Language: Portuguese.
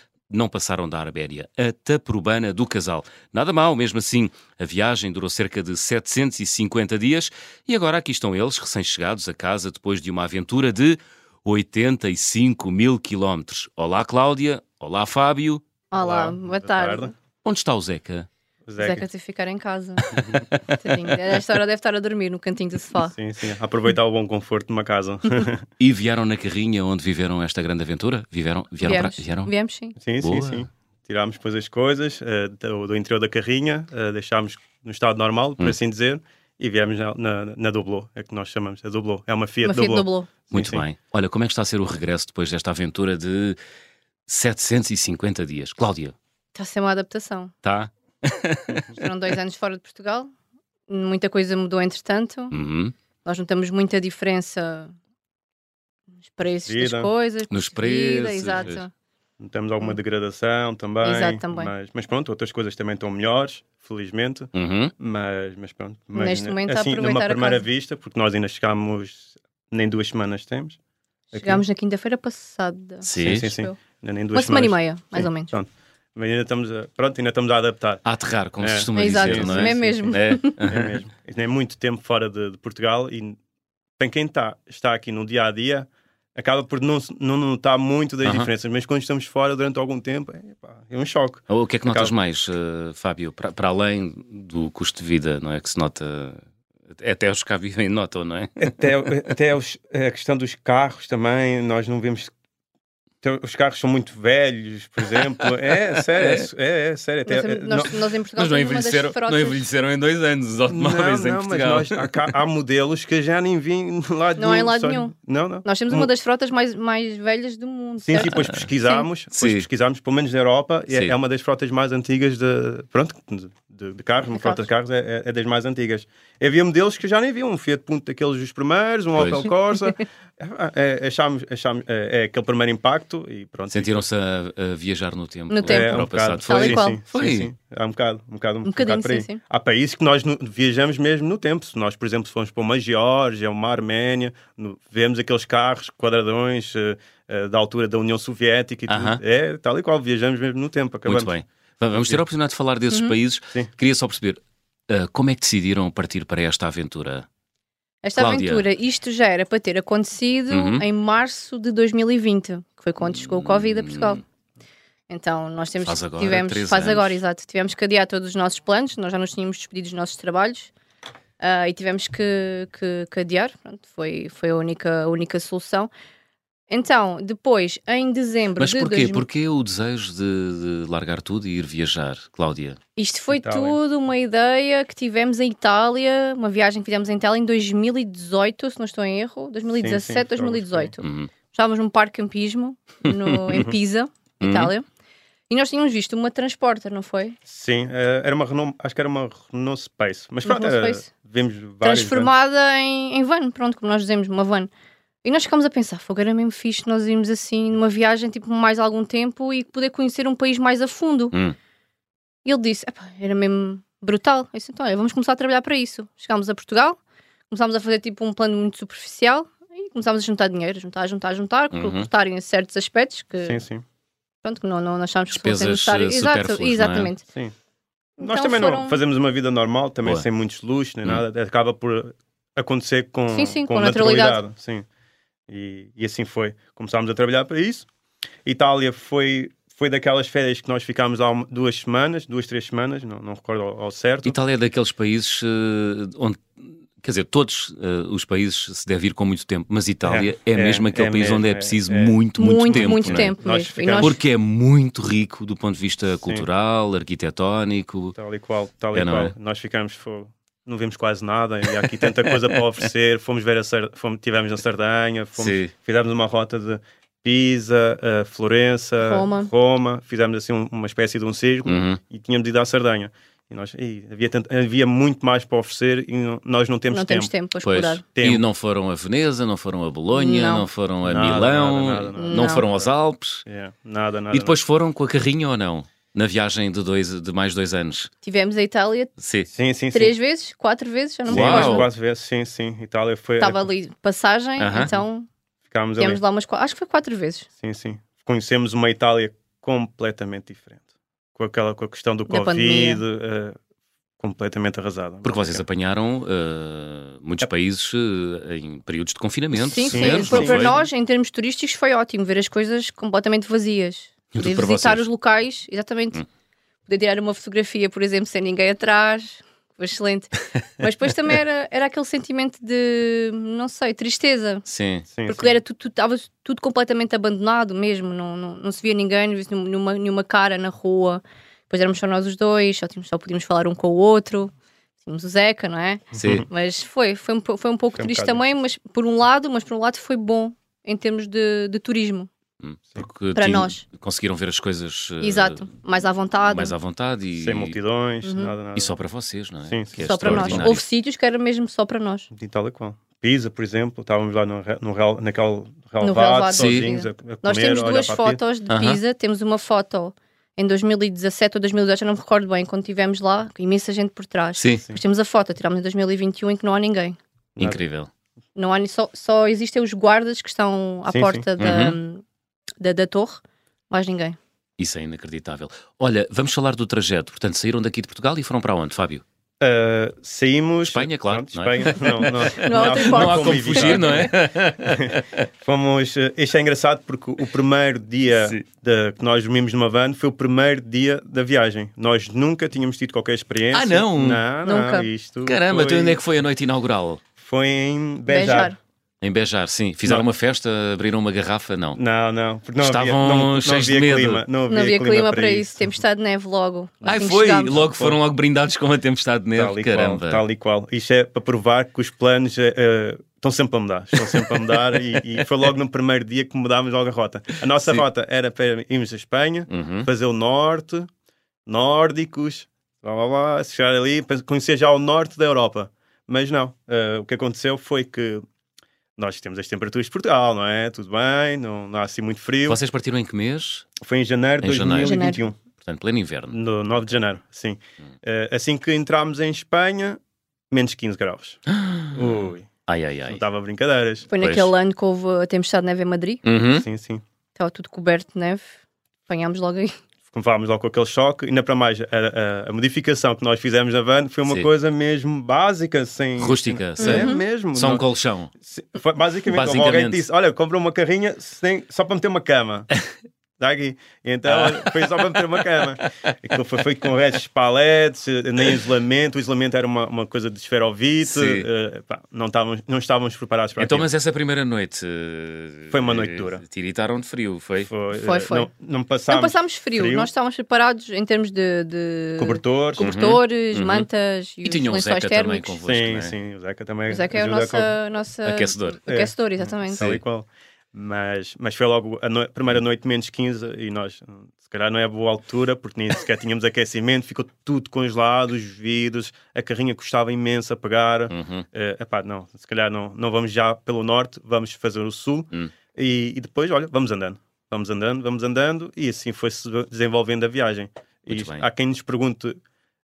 não passaram da Arbéria, a taprobana do casal. Nada mal, mesmo assim. A viagem durou cerca de 750 dias e agora aqui estão eles, recém-chegados a casa depois de uma aventura de 85 mil quilómetros. Olá, Cláudia. Olá, Fábio. Olá, boa, tarde. Onde está o Zeca? Zeca. Zeca. teve que ficar em casa. Tadinho. Esta hora deve estar a dormir no cantinho do sofá. Sim, sim. Aproveitar o bom conforto de uma casa. E vieram na carrinha onde viveram esta grande aventura? Viveram? Vieram? para- Viemos. Viemos, sim. sim, Boa. sim, sim. Tirámos depois as coisas eh, do, do interior da carrinha, eh, deixámos no estado normal, Hum. por assim dizer, e viemos na, na, na Doblô, é que nós chamamos, a Doblô. É uma Fiat Uma filha Doblô. dublou. Sim, Muito sim. bem. Olha, como é que está a ser o regresso depois desta aventura de 750 dias? Cláudia, Está a ser uma adaptação. tá? Foram dois anos fora de Portugal. Muita coisa mudou entretanto. Uhum. Nós notamos muita diferença nos preços Vida. das coisas. Nos de vida, preços, Exato. Temos alguma Hum. degradação também. Exato, também. Mas, mas pronto, outras coisas também estão melhores, felizmente. Uhum. Mas, mas pronto. Mas, Neste momento, a assim, aproveitar numa a primeira casa. vista, porque nós ainda chegámos, nem duas semanas temos. aqui. Chegámos na quinta-feira passada. Sim. Sim, sim, acho sim. eu. Ainda nem duas Uma semana e semanas. meia, mais Sim, ou menos. Pronto. Mas ainda estamos a, pronto, ainda estamos a adaptar. A aterrar, como É. se costuma Exato, dizer, não é é? mesmo. É. É mesmo. Isto é muito tempo fora de, de Portugal e para quem tá, está aqui no dia a dia, acaba por não, se- não notar muito das Aham. diferenças, mas quando estamos fora durante algum tempo, é, pá, é um choque. Ou O que é que notas Acaba- mais, eh, Fábio, para, para além do custo de vida, não é? Que se nota. Até os que cá vivem notam, não é? Até, até os- a questão dos carros também, nós não vemos. então, Os carros são muito velhos, por exemplo. É, sério, é, é, sério. Até, Nós, é, nós, nós em Portugal temos uma das frotas. em dois anos os não, não, mas nós, há, cá- há modelos que já nem vim lá de Não há em lado nenhum. Não, não. Nós temos uma das frotas mais, mais velhas do mundo. Sim, sim, certo? depois pesquisámos, depois Ah, Sim. pesquisámos, pelo menos na Europa, e Sim. é, é uma das frotas mais antigas de, pronto, de, de- de carros, uma De frota de carros é, é- é das mais antigas. E havia modelos que já nem viam, um Fiat Punto daqueles dos primeiros, um Pois. Opel Corsa, É, é, achámos, achámos, é, é aquele primeiro impacto e pronto. Sentiram-se a, a viajar no tempo. No tempo. É, Para um o passado. bocado. Tal e Foi. Sim, qual. sim, sim, Foi. sim. Há um bocado, um bocado, um bocadinho, bocado por aí. sim, sim. Há países que nós nu- viajamos mesmo no tempo. Se nós, por exemplo, se formos para uma Geórgia, uma Arménia, no- vemos aqueles carros, quadradões eh, eh, da altura da União Soviética e Aham. tudo. É tal e qual, viajamos mesmo no tempo. Acabamos. Muito bem. Va- Vamos ter a oportunidade de falar desses Uhum. países. Sim. Queria só perceber ah, como é que decidiram partir para esta aventura? Esta Cláudia. aventura, isto já era para ter acontecido Uhum. em março de 2020, que foi quando chegou o Covid a Portugal. Então, nós temos Hum. Faz agora tivemos, três faz anos. agora, exato, tivemos que adiar todos os nossos planos, nós já nos tínhamos despedido dos nossos trabalhos ah, e tivemos que, que, que adiar, pronto, foi, foi a única, a única solução. Então, depois, em dezembro Mas de porquê? 2000 Porquê o desejo de, de largar tudo e ir viajar, Cláudia? Isto foi Itália. tudo uma ideia que tivemos em Itália, uma viagem que fizemos em Itália em 2018, se não estou em erro, 2017, sim, estávamos por aí. 2018. Uhum. Estávamos num parque de campismo no, em Pisa, Uhum. Itália, e nós tínhamos visto uma transporter, não foi? Sim, eh, era uma Renault, acho que era uma Renault Space. Mas Uma pronto, Renault era- Space. vimos vários. né? né? Transformada em, em van, pronto, como nós dizemos, uma van. E nós ficámos a pensar, fogo, era mesmo fixe nós irmos assim numa viagem, tipo, mais algum tempo e poder conhecer um país mais a fundo. Hum. E ele disse, "Epá, era mesmo brutal. Eu disse, então, olha, vamos começar a trabalhar para isso. Chegámos a Portugal, começámos a fazer tipo um plano muito superficial e começámos a juntar dinheiro, juntar, juntar, juntar, Uhum. cortarem certos aspectos que, Sim, sim. pronto, que não, não achámos que fossem Despesas, necessários. eh, Exato, supérfluas, não é? exatamente. Sim. Nós Então também foram- não fazemos uma vida normal, também Boa. sem muitos luxos nem Hum. nada, acaba por acontecer com, Sim, sim, com, com naturalidade. naturalidade. Sim. E, e assim foi. Começámos a trabalhar para isso. Itália foi, foi daquelas férias que nós ficámos há uma- duas semanas, duas, três semanas, não, não recordo ao, ao certo. Itália é daqueles países eh, onde. Quer dizer, todos eh, os países se deve ir com muito tempo, mas Itália é, É, mesmo é, aquele é país onde é mesmo, é, preciso é. muito, muito, tempo. muito não é? tempo Nós mesmo. E ficamos- nós- Porque é muito rico do ponto de vista Sim. cultural, arquitetónico. Tal e qual, tal e É, não qual. é? Nós ficámos, fo- não vimos quase nada e há aqui tanta coisa para oferecer. Fomos ver a Sar... fomos, tivemos na Sardanha, fomos, Sim. fizemos uma rota de Pisa, eh, Florença, Roma. fizemos assim um- uma espécie de um círculo Uhum. e tínhamos ido à Sardanha. E nós, "Ei, havia, tanto- havia muito mais para oferecer e não- nós não temos não tempo. temos tempo para Pois. explorar. Tempo. E não foram a Veneza, não foram a Bolonha, não, Não. foram a Nada, Milão, nada, nada, nada. não Não. foram aos Alpes. Yeah, nada, nada. E depois foram com a carrinha ou não? Na viagem de, dois, de mais dois anos? Tivemos a Itália Sim. nada. Sim, sim, sim. três vezes, quatro vezes, já não Sim, me Uau. umas recordo. quatro vezes, sim, sim. Itália foi. Estava ali passagem, Aham. então Ficámos ali. tivemos lá umas quatro, acho que foi quatro vezes Sim, sim. Conhecemos uma Itália completamente diferente. Com aquela com a questão do Da Covid, eh, completamente arrasada. Porque vocês apanharam eh, muitos países eh, em períodos de confinamento. Sim, Sim, foi- certo? foi, Não para nós, em termos turísticos, foi ótimo ver as coisas completamente vazias. E tudo Poder para visitar vocês. os locais, exatamente. Hum. Poder tirar uma fotografia, por exemplo, sem ninguém atrás. Foi excelente. Mas depois também era, era aquele sentimento de, não sei, tristeza. Sim. Sim, Porque sim. era tudo, tudo, estava tudo completamente abandonado mesmo. Não, não, não se via ninguém, não via nenhuma, nenhuma cara na rua. Depois éramos só nós os dois, só, tínhamos, só podíamos falar um com o outro. Tínhamos o Zeca, não é? Sim. Mas foi, foi um, pou- foi um pouco Foi um triste bocado também, mas por um lado, mas por um lado foi bom em termos de, de turismo. Hum, Porque Para tin- nós. conseguiram ver as coisas eh, Exato. Mais à vontade, mais à vontade e, Sem multidões, Uhum. nada, nada. e só para vocês, não é? Sim, sim. Que é só para nós. extraordinário. Houve sítios que era mesmo só para nós. De Itália qual? Pisa, por exemplo, estávamos lá no, re- no, rel- naquele relvado, relvado, sim. sozinhos, a, a comer, Nós temos a olhar duas para a pia. fotos de Aham. Pisa, temos uma foto em 2017 ou 2018, eu não me recordo bem, quando estivemos lá, com imensa gente por trás. Sim, Sim. Mas temos a foto, tirámos em 2021 em que não há ninguém. Nada. incrível. Não há, ni- só, só existem os guardas que estão à Sim, Uhum. sim. porta Da, da, da torre, mais ninguém. Isso é inacreditável. Olha, vamos falar do trajeto. Portanto, saíram daqui de Portugal e foram para onde, Fábio? Ah, saímos. Espanha, claro, Pronto, não é? Espanha, não, não, Não há outra hipótese. Não há como evitar. fugir, não é? Fomos, eh, isto é engraçado porque o primeiro dia Sim. da- que nós dormimos numa van foi o primeiro dia da viagem. Nós nunca tínhamos tido qualquer experiência. Ah, não? Não, não, Nunca. Isto Caramba, foi, então onde é que foi a noite inaugural? foi em Bejar. Beijar. Em Bejar, sim. Fizeram Não. uma festa, abriram uma garrafa, não. Não, não, porque não Estavam havia, não, não cheios de medo. havia clima. Não havia, Não havia clima, para isso. Tempestade de neve logo. Ai, assim que foi! chegámos. Logo foram logo brindados com a tempestade de Tal neve. e, qual, Caramba. tal e qual. Isto é para provar que os planos eh, eh, estão sempre a mudar. Estão sempre a mudar e, e foi logo no primeiro dia que mudámos logo a rota. A nossa Sim. rota era para irmos à Espanha, Uhum. fazer o norte, nórdicos, blá blá blá, chegar ali, para conhecer já o norte da Europa. Mas não, eh, o que aconteceu foi que nós temos as temperaturas de Portugal, não é? Tudo bem, não, não há assim muito frio. Vocês partiram em que mês? Foi em janeiro de Em janeiro. 2021. Portanto, pleno inverno. No 9 de janeiro, sim. Hum. Eh, assim que entramos em Espanha, menos 15 graus. Ui, Ai, ai, não ai. estava brincadeiras. Foi Pois. naquele ano que houve a tempestade de neve em Madrid. Uhum. Sim, sim. Estava tudo coberto de neve. Apanhámos logo aí. Começámos logo com aquele choque. Ainda para mais, a, a- a modificação que nós fizemos na van foi uma Sim. coisa mesmo básica, sem... Rústica, É sim. mesmo. Só um não- colchão. se- foi basicamente, houve Basicamente. alguém que disse, olha, compra uma carrinha sem- só para meter uma cama. Está aqui. Então, Ah. foi só para meter uma cama. Aquilo foi feito com restos paletes, eh, nem isolamento. O isolamento era uma, uma coisa de esferovite. Sim. eh, pá, não, estávamos, não estávamos preparados para Então, aquilo. mas essa primeira noite. eh, Foi uma noite eh, dura. Tiritaram de frio, foi? Foi, eh, Foi, foi. Não, não Não passámos passámos eh, frio. frio. Nós estávamos preparados em termos de, de cobertores. cobertores, Uhum. mantas e, E os tinham o lençóis Zeca também térmicos. convosco. Sim, não é? sim. O Zeca também O Zeca é o ajuda nosso com- nossa... Aquecedor. É. Aquecedor, exatamente. tal e qual. Mas, mas foi logo a noi- primeira noite menos 15 e nós, hum, se calhar não é a boa altura, porque nem sequer tínhamos aquecimento, ficou tudo congelado, os vidros, a carrinha custava imenso a pegar. Uhum. Eh, epá, não, se calhar não, não vamos já pelo norte, vamos fazer o sul Hum. e, e depois, olha, vamos andando. Vamos andando, vamos andando e assim foi-se desenvolvendo a viagem. E Muito isto- bem. há quem nos pergunte